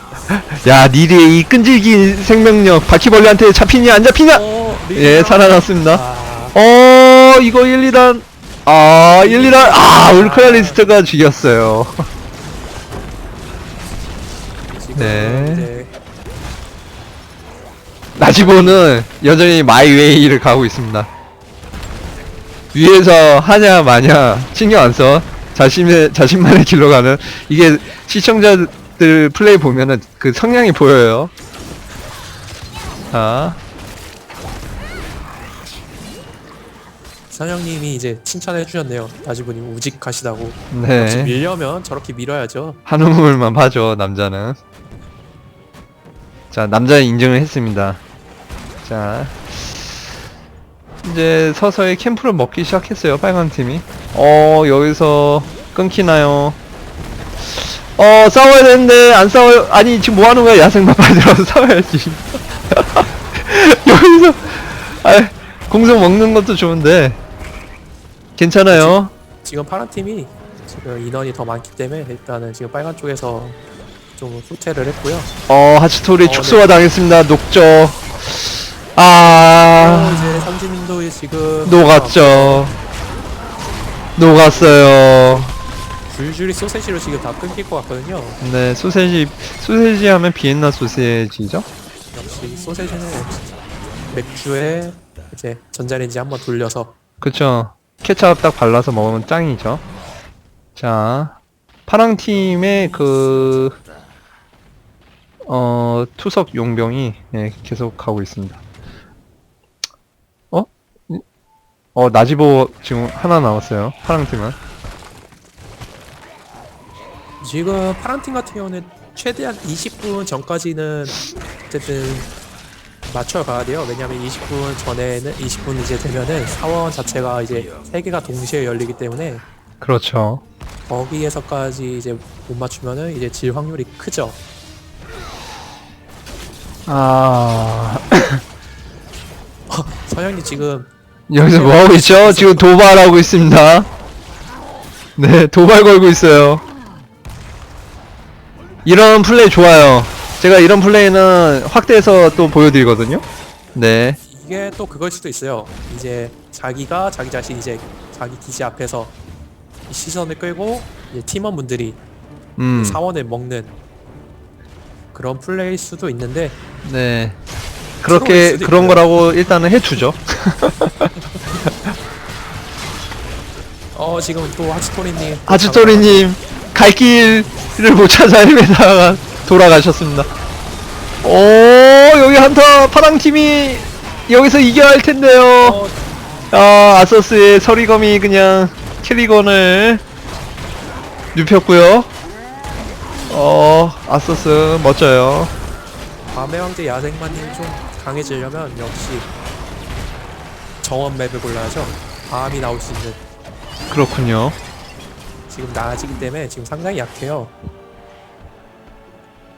야 니리의 이 끈질긴 생명력 바퀴벌레한테 잡히냐 안 잡히냐? 어, 예 살아났습니다. 아, 어 이거 1, 2단. 아 1, 2단. 아 울크라리스트가 죽였어요 네. 이제 나지보는 여전히 마이웨이를 가고 있습니다 위에서 하냐 마냐 신경 안 써 자신의 자신만의 길로 가는 이게 시청자들 플레이 보면은 그 성향이 보여요 자 선영님이 이제 칭찬해 주셨네요. 다시보님 우직하시다고. 네. 밀려면 저렇게 밀어야죠. 한 우물만 봐줘 남자는 자 남자는 인정을 했습니다. 자 이제 서서히 캠프를 먹기 시작했어요 빨간 팀이. 어 여기서 끊기나요? 어 싸워야 되는데 안 싸워요? 아니 지금 뭐하는 거야? 야생마 빠지라서 싸워야지. 여기서 아 공성 먹는 것도 좋은데. 괜찮아요? 지금 파란 팀이 지금 인원이 더 많기 때문에 일단은 지금 빨간 쪽에서 좀 후퇴를 했고요. 어 하치토리 어, 축소가 당했습니다. 녹조. 어, 아 이제 삼지민도 지금 녹았죠. 녹았어요. 줄줄이 소세지로 지금 다 끊길 것 같거든요. 네 소세지 소세지 하면 비엔나 소세지죠? 역시 소세지는 맥주에 이제 전자레인지 한번 돌려서 그쵸. 케찹 딱 발라서 먹으면 짱이죠. 자 파랑 팀의 그 어, 투석 용병이 예, 계속 가고 있습니다. 어? 어, 나지보 지금 하나 나왔어요. 파랑 팀은. 지금 파란 팀 같은 경우는 최대한 20분 전까지는 어쨌든 맞춰가야 돼요. 왜냐하면 20분 전에는 20분 이제 되면은 사원 자체가 이제 세 개가 동시에 열리기 때문에 그렇죠. 거기에서까지 이제 못 맞추면은 이제 질 확률이 크죠. 아, 서영님 지금 여기서 뭐 하고 있죠? 지금 도발하고 있습니다. 네, 도발 걸고 있어요. 이런 플레이 좋아요. 제가 이런 플레이는 확대해서 또 보여드리거든요. 네. 이게 또 그걸 수도 있어요. 이제 자기가 자기 자신 이제 자기 기지 앞에서 이 시선을 끌고 이제 팀원분들이 음, 사원을 먹는 그런 플레이일 수도 있는데 네. 그렇게, 수도 그런 있고요. 거라고 일단은 해주죠. 어 지금 또 하치토리님 아주토리님, 갈 길을 못 찾아 헤매다가 돌아가셨습니다. 오, 여기 한타 파랑 팀이 여기서 이겨야 할 텐데요. 어, 아, 아서스의 서리검이 그냥 캐리건을 눕혔고요. 어, 아서스 멋져요. 밤의 왕제 야생마님 좀 강해지려면 역시 정원 맵을 골라야죠. 밤이 나올 수 있는 그렇군요. 지금 낮이기 때문에 지금 상당히 약해요.